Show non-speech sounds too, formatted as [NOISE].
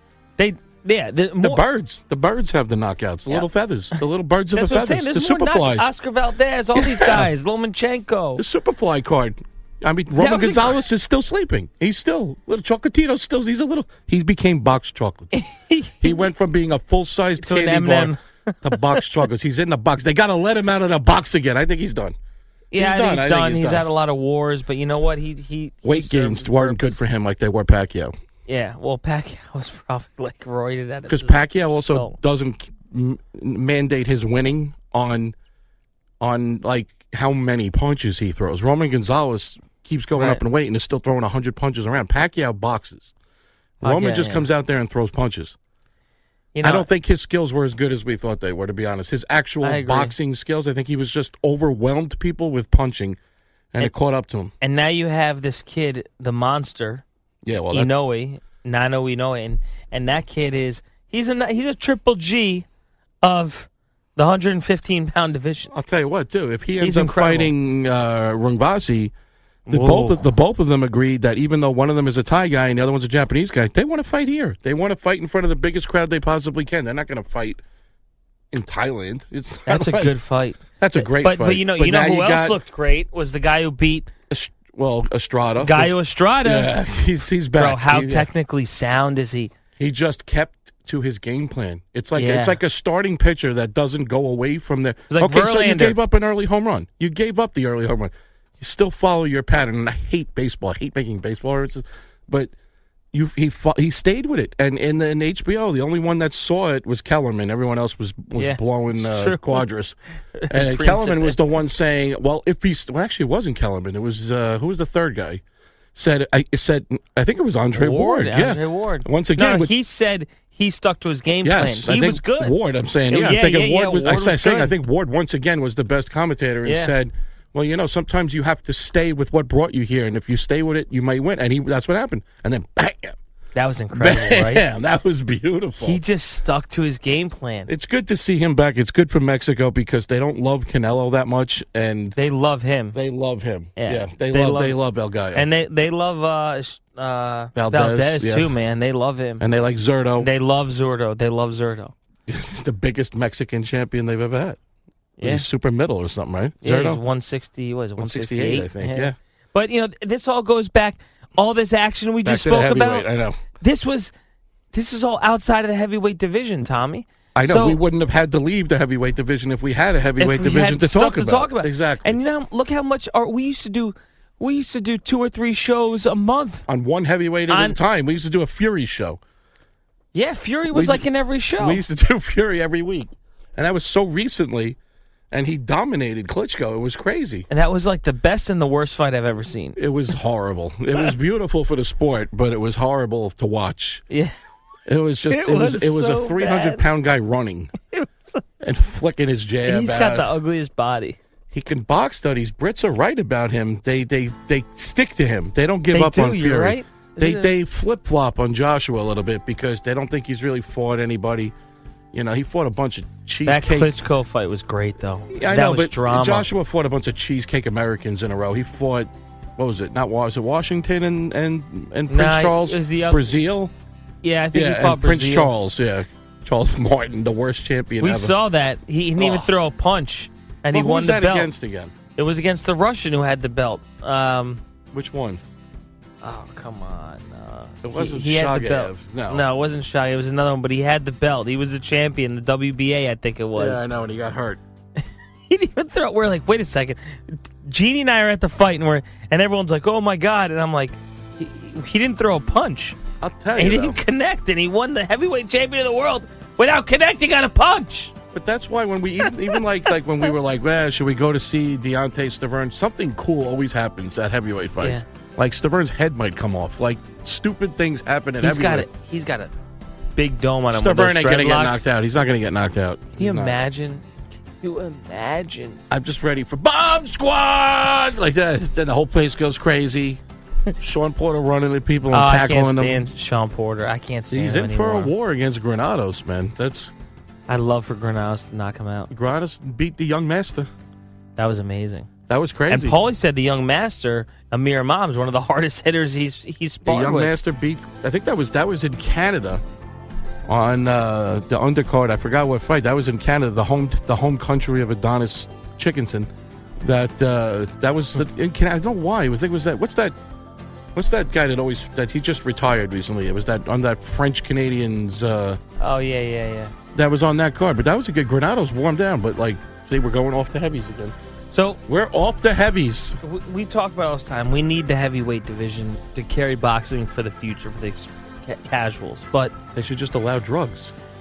they yeah the, The more, birds, the birds have the knockouts. The Yeah. little feathers, the little birds of That's the what I'm saying. feathers, the There's more knockouts. superflies, Oscar Valdez, all these Yeah. guys, Lomachenko. the superfly card. I mean, was Roman incredible. Gonzalez is still sleeping. He's still little chocolatito. Still, he's a little. He became box [LAUGHS] chocolate. he went from being a full sized To an candy M&M. bar to [LAUGHS] box chocolates. He's in the box. They got to let him out of the box again. I think he's done. Yeah, He's I think done. I he's think done. he's He's done. had a lot of wars, but you know what? He he Weight gains weren't good for him like they were Pacquiao. Yeah, well, Pacquiao was [LAUGHS] probably like roided at it because Pacquiao also doesn't m- mandate his winning on on like how many punches he throws. Roman Gonzalez keeps going Right. up in weight and is still throwing hundred punches around. Pacquiao boxes. Pacquiao, Roman just yeah. comes out there and throws punches. You know, I don't think his skills were as good as we thought they were. To be honest, his I actual agree. boxing skills. I think he was just overwhelmed people with punching, and it caught up to him. And now you have this kid, the monster, Yeah, well, that's, Inoue, Nano Inoue, and and that kid is he's a he's a triple G of the 115 pound division. I'll tell you what, too. If he He's ends up incredible. fighting uh, Rungvasi, the Whoa. both of, the both of them agreed that even though one of them is a Thai guy and the other one's a Japanese guy, they want to fight here. They want to fight in front of the biggest crowd they possibly can. They're not going to fight in Thailand. It's not [LAUGHS] That's a like- good fight. That's a great but fight. but you know you know now who else got, looked great was the guy who beat Est- well Estrada. Gallo Estrada. Oh, Yeah, [LAUGHS] he's he's back. Bro, how He- yeah. technically sound is he? He just kept to his game plan. It's like Yeah. it's like a starting pitcher that doesn't go away from the. It's like okay, so you Verlander. gave up an early home run. You gave up the early home run. You still follow your pattern. And I hate baseball. I hate making baseball references, but you he fo- he stayed with it. And in the in HBO, the only one that saw it was Kellerman. Everyone else was was Yeah, blowing it's uh, true. [LAUGHS] quadras. And Kellerman was the one saying, "Well, if he's well, actually, it wasn't Kellerman. It was uh, who was the third guy." Said I it said I think it was Andre Ward. yeah, Andre Ward. Once again, No, with, he said he stuck to his game Yes, plan. I He think was good. Ward, I'm saying, Yeah, yeah, yeah, I'm thinking yeah, Ward. yeah, was, Ward I, was saying, I good. think Ward once again was the best commentator and Yeah. said, "Well, you know, sometimes you have to stay with what brought you here, and if you stay with it, you might win." And he, that's what happened. And then, bam, [LAUGHS] That was incredible, Oh, right? bam, [LAUGHS] that was beautiful. He just stuck to his game plan. it's good to see him back. It's good for Mexico because they don't love Canelo that much, and They love him. they love him. Yeah. they, They love, love- they love El Gallo, And they they love uh sh- uh Valdez, Valdez, yeah. too, man. They love him. And they like Zerto. They love Zurdo. They love Zurdo. [LAUGHS] He's the biggest Mexican champion they've ever had. Yeah. He's super middle or something, right? Yeah, he's Zurdo? 160, what is it, 168, 168? I think, yeah. But you know, th- this all goes back all this action we Back just to the spoke about. heavyweight, I know. This was this is all outside of the heavyweight division, Tommy. I know So- we wouldn't have had to leave the heavyweight division if we had a if heavyweight we division had to stuff talk, to about. talk about. Exactly. And you know, we how much are we used to do? We used to do two or three shows a month. On one heavyweight at On- a time. We used to do a Fury show. Yeah, Fury was We- like in every show. We used to do [LAUGHS] Fury every week. And that was so recently, and he dominated Klitschko. It was crazy. and that was like the best and the worst fight I've ever seen. [LAUGHS] It was horrible. it was beautiful for the sport, but it was horrible to watch. Yeah. It was just it, It was, was it was so a three hundred bad. pound guy running and flicking his jab. He's out. got the ugliest body. he can box though. These Brits are right about him. They they they stick to him. They don't give They up do, on you're Fury. right. They Yeah. they flip flop on Joshua a little bit because they don't think he's really fought anybody. You know, he fought a bunch of That cheesecake. Klitschko fight was great, though. I that know, was but drama. Joshua fought a bunch of cheesecake Americans in a row. He fought what was it? Not was it Washington and and and Prince Nah, it Charles? was the oth- Brazil? yeah, I think yeah, he fought and Prince Brazil. Charles. Yeah, Charles [LAUGHS] Martin, the worst champion. We ever. saw that he didn't even Oh. throw a punch, Well, and he who won was the that belt. against again? It was against the Russian who had the belt. Um, Which one? Oh come on! Uh, It wasn't he, he had the Shagayev, belt. no. no, it wasn't Shy. It was another one, but he had the belt. He was the champion, the WBA, I think it was. Yeah, I know, and he got hurt. [LAUGHS] He didn't even throw. We're like, wait a second. Genie and I are at the fight, and we're and everyone's like, oh my god, and I'm like, he, he didn't throw a punch. I'll tell He you. didn't though. connect, and he won the heavyweight champion of the world without connecting on a punch. But that's why when we even, even like like when we were like, well, should we go to see Deontay Stavern? Something cool always happens at heavyweight fights. Like Stavern's head might come off. Like stupid things happen at He's got heavyweight. it. He's got a big dome on him. with Stavern those ain't gonna get dreadlocks. knocked out. He's not gonna get knocked out. Can you He's not. imagine? Can you imagine? I'm just ready for Bomb Squad like that. Then the whole place goes [LAUGHS] crazy. Sean Porter running at people Oh, and I tackling can't them. stand Sean Porter. I can't stand He's him in for a anymore. war against Granados, man. That's I'd love for Granados to knock him out. Granados beat the young master. That was amazing. That was crazy. And Paulie said the young master Amir Imam is one of the [LAUGHS] hardest hitters he's he's The sparred young with. master beat. I think that was that was in Canada, on uh, the undercard. I forgot what fight that was in Canada, the home the home country of Adonis Chickinson. That uh, that was the, in Canada. I don't know why. I think it was that. What's that? What's that guy that always that he just retired recently? It was that on that French Canadians. Uh, Oh yeah, yeah, yeah. that was on that card, but that was a good. Granados warmed down, but like they were going off the heavies again. So We're off the heavies. we, we talk about all this time. We need the heavyweight division to carry boxing for the future for the ex- ca- casuals. But They should just allow drugs.